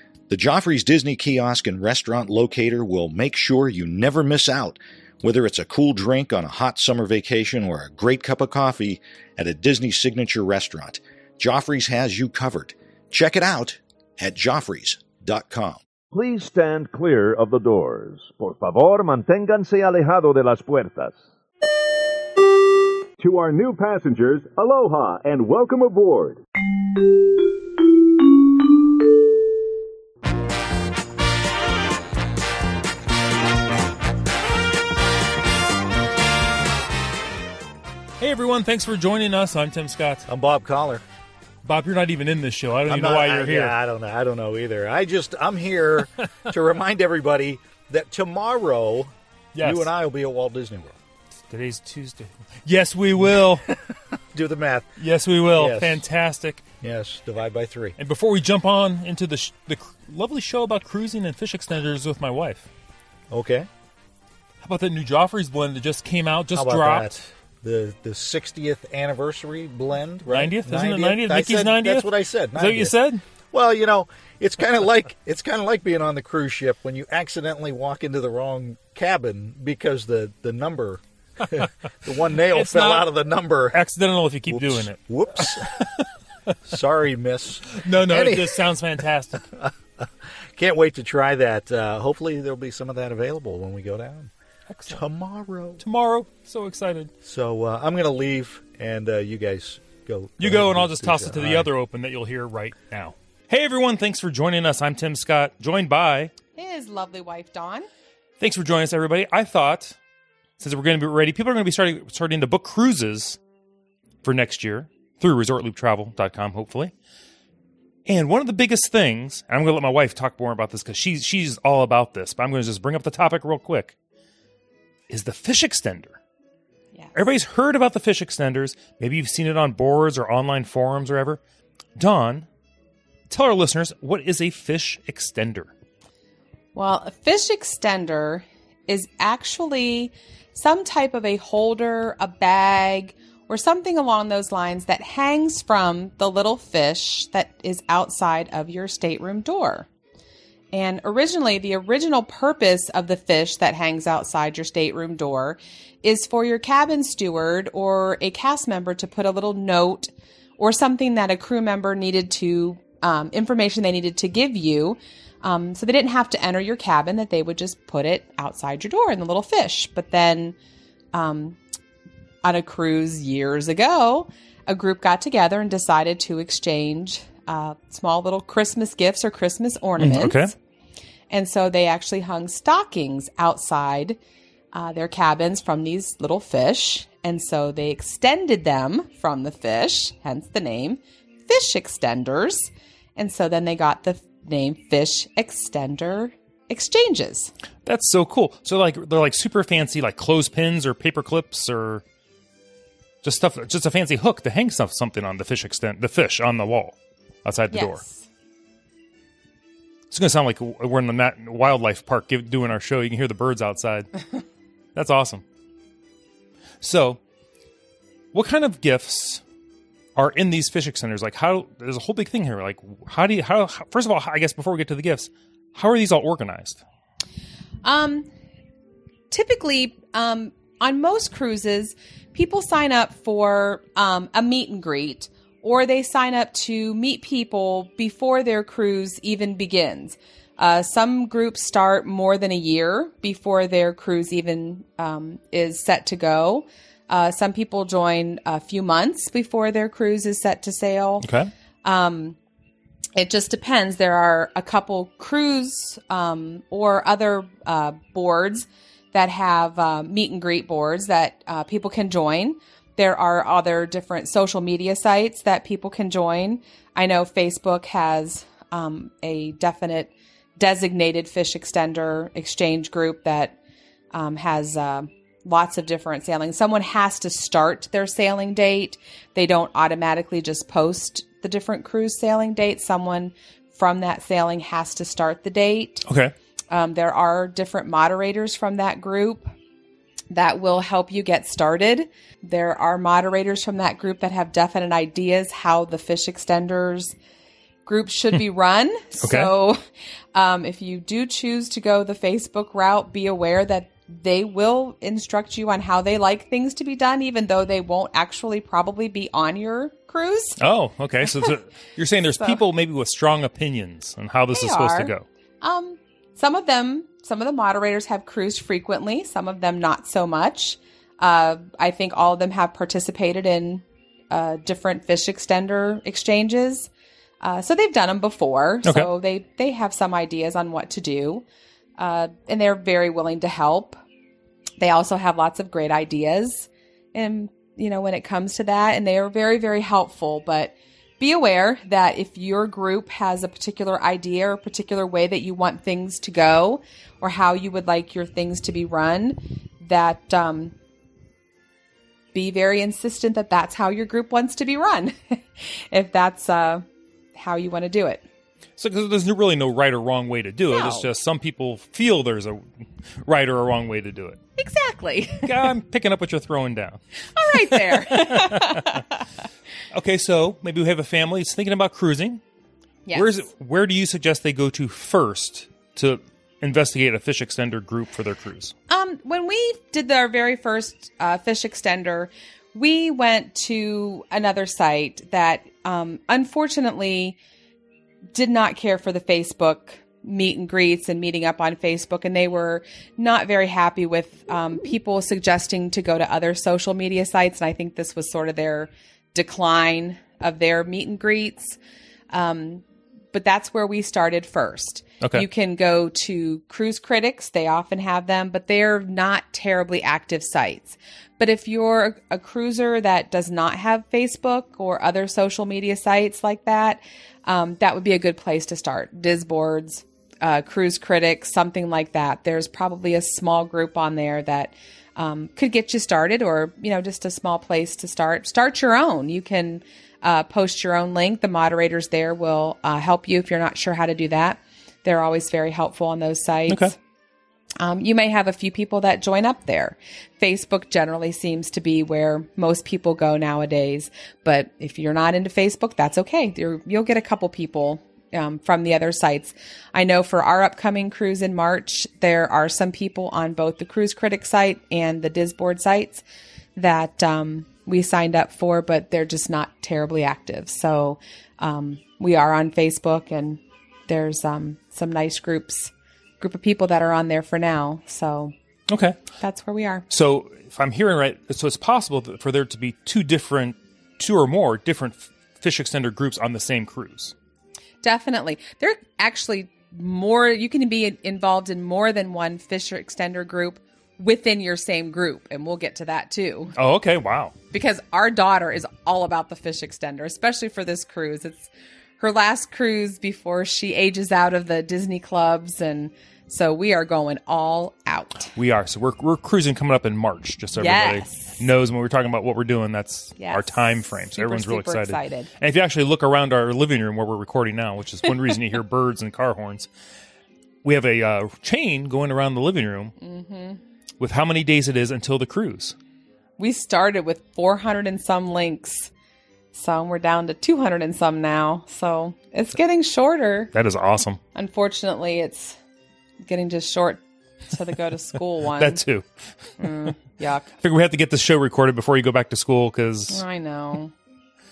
The Joffrey's Disney Kiosk and Restaurant Locator will make sure you never miss out. Whether it's a cool drink on a hot summer vacation or a great cup of coffee at a Disney signature restaurant, Joffrey's has you covered. Check it out at joffreys.com. Please stand clear of the doors. Por favor, manténganse alejado de las puertas. To our new passengers, aloha and welcome aboard. Hey everyone, thanks for joining us. I'm Tim Scott. I'm Bob Collar. Bob, you're not even in this show. I don't I'm even know why I- you're here. Yeah, I don't know. I don't know either. I just I'm here to remind everybody that tomorrow Yes. you and I will be at Walt Disney World. Today's Tuesday. Yes, we will. Do the math. yes, we will. Yes. Fantastic. Yes, divide by three. And before we jump on into the sh- the cr- lovely show about cruising and fish extenders with my wife, Okay. how about that new Joffrey's blend that just came out, just How about dropped? that? The the 60th anniversary blend, right? 90th? Isn't it 90th? I Mickey's said- 90th? That's what I said. Is that what you said? Well, you know, it's kind of like it's kind of like being on the cruise ship when you accidentally walk into the wrong cabin because the the number, the one nail It's fell out of the number. Accidental if you keep Whoops. doing it. Whoops. Sorry, miss. No, no, Any- it just sounds fantastic. Can't wait to try that. Uh, hopefully, there'll be some of that available when we go down tomorrow. Tomorrow, so excited. So uh, I'm going to leave, and uh, you guys go. You go, and I'll just toss it to the All right. other open that you'll hear right now. Hey, everyone. Thanks for joining us. I'm Tim Scott, joined by. His lovely wife, Dawn. Thanks for joining us, everybody. I thought, since we're going to be ready, people are going to be starting, starting to book cruises for next year through resortlooptravel.com, hopefully. And one of the biggest things, and I'm going to let my wife talk more about this because she's, she's all about this, but I'm going to just bring up the topic real quick, is the fish extender. Yes. Everybody's heard about the fish extenders. Maybe you've seen it on boards or online forums or ever. Dawn, tell our listeners what is a fish extender? Well, a fish extender is actually some type of a holder, a bag, or something along those lines that hangs from the little fish that is outside of your stateroom door. And originally, the original purpose of the fish that hangs outside your stateroom door is for your cabin steward or a cast member to put a little note or something that a crew member needed to, um, information they needed to give you. Um, so they didn't have to enter your cabin, that they would just put it outside your door in the little fish. But then, um, on a cruise years ago, a group got together and decided to exchange uh, small little Christmas gifts or Christmas ornaments. okay. And so they actually hung stockings outside uh, their cabins from these little fish. And so they extended them from the fish, hence the name fish extenders. And so then they got the name fish extender exchanges. That's so cool. So like they're like super fancy like clothespins or paper clips or just stuff just a fancy hook to hang stuff something on the fish extent the fish on the wall outside the door. It's going to sound like we're in the nat- wildlife park give, doing our show. You can hear the birds outside. That's awesome. So, what kind of gifts are in these fish extenders? Like how there's a whole big thing here. Like how do you how, how first of all, I guess before we get to the gifts, how are these all organized? Um, typically, um, on most cruises, people sign up for um, a meet and greet, or they sign up to meet people before their cruise even begins. Uh, some groups start more than a year before their cruise even um, is set to go. Uh, some people join a few months before their cruise is set to sail. Okay. Um, it just depends. There are a couple cruise um, or other uh, boards that have uh, meet and greet boards that uh, people can join. There are other different social media sites that people can join. I know Facebook has um, a definite designated fish extender exchange group that um, has uh, lots of different sailing. Someone has to start their sailing date. They don't automatically just post the different cruise sailing dates. Someone from that sailing has to start the date. Okay. Um, there are different moderators from that group. That will help you get started. There are moderators from that group that have definite ideas how the fish extenders group should be run. So, um, if you do choose to go the Facebook route, be aware that they will instruct you on how they like things to be done, even though they won't actually probably be on your cruise. Oh, okay. So, so you're saying there's So- people maybe with strong opinions on how this is supposed to go. Um, some of them, some of the moderators have cruised frequently, some of them not so much. Uh, I think all of them have participated in uh, different fish extender exchanges. Uh, so they've done them before. Okay. So they, they have some ideas on what to do. Uh, and they're very willing to help. They also have lots of great ideas. And, you know, when it comes to that, and they are very, very helpful. But be aware that if your group has a particular idea or a particular way that you want things to go or how you would like your things to be run, that um, be very insistent that that's how your group wants to be run, if that's uh, how you want to do it. So 'cause there's really no right or wrong way to do it. It's just some people feel there's a right or a wrong way to do it. Exactly. I'm picking up what you're throwing down. All right there. Okay, so maybe we have a family that's thinking about cruising. Yes. Where's where do you suggest they go to first to investigate a fish extender group for their cruise? Um, when we did our very first uh, fish extender, we went to another site that um, unfortunately did not care for the Facebook meet and greets and meeting up on Facebook, and they were not very happy with um, people suggesting to go to other social media sites. And I think this was sort of their decline of their meet and greets. Um, but that's where we started first. Okay. You can go to Cruise Critics, they often have them, but they're not terribly active sites. But if you're a cruiser that does not have Facebook or other social media sites like that, um, that would be a good place to start. Disboards, uh, Cruise Critics, something like that. There's probably a small group on there that um, could get you started, or you know, just a small place to start. Start your own. You can uh, post your own link. The moderators there will uh, help you if you're not sure how to do that. They're always very helpful on those sites. Okay. Um, you may have a few people that join up there. Facebook generally seems to be where most people go nowadays. But if you're not into Facebook, that's okay. You're, you'll get a couple people um, from the other sites. I know for our upcoming cruise in March, there are some people on both the Cruise Critic site and the Disboard sites that um, we signed up for, but they're just not terribly active. So um, we are on Facebook, and there's um, some nice groups, group of people that are on there for now. So Okay. that's where we are. So if I'm hearing right, so it's possible that for there to be two different, two or more different fish extender groups on the same cruise. Definitely. There are actually more, you can be involved in more than one Fisher extender group within your same group. And we'll get to that too. Oh, okay. Wow. Because our daughter is all about the fish extender, especially for this cruise. It's her last cruise before she ages out of the Disney clubs. And so we are going all out. We are. So we're, we're cruising coming up in March, just so everybody Yes. knows when we're talking about what we're doing. That's Yes. our time frame. So Super, everyone's real excited. excited. And if you actually look around our living room where we're recording now, which is one reason you hear birds and car horns, we have a uh, chain going around the living room Mm-hmm. with how many days it is until the cruise. We started with 400 and some links. So we're down to 200 and some now. So it's getting shorter. That is awesome. Unfortunately, it's getting just short to the go to school one. That too. Yuck. I figure we have to get this show recorded before you go back to school because I know.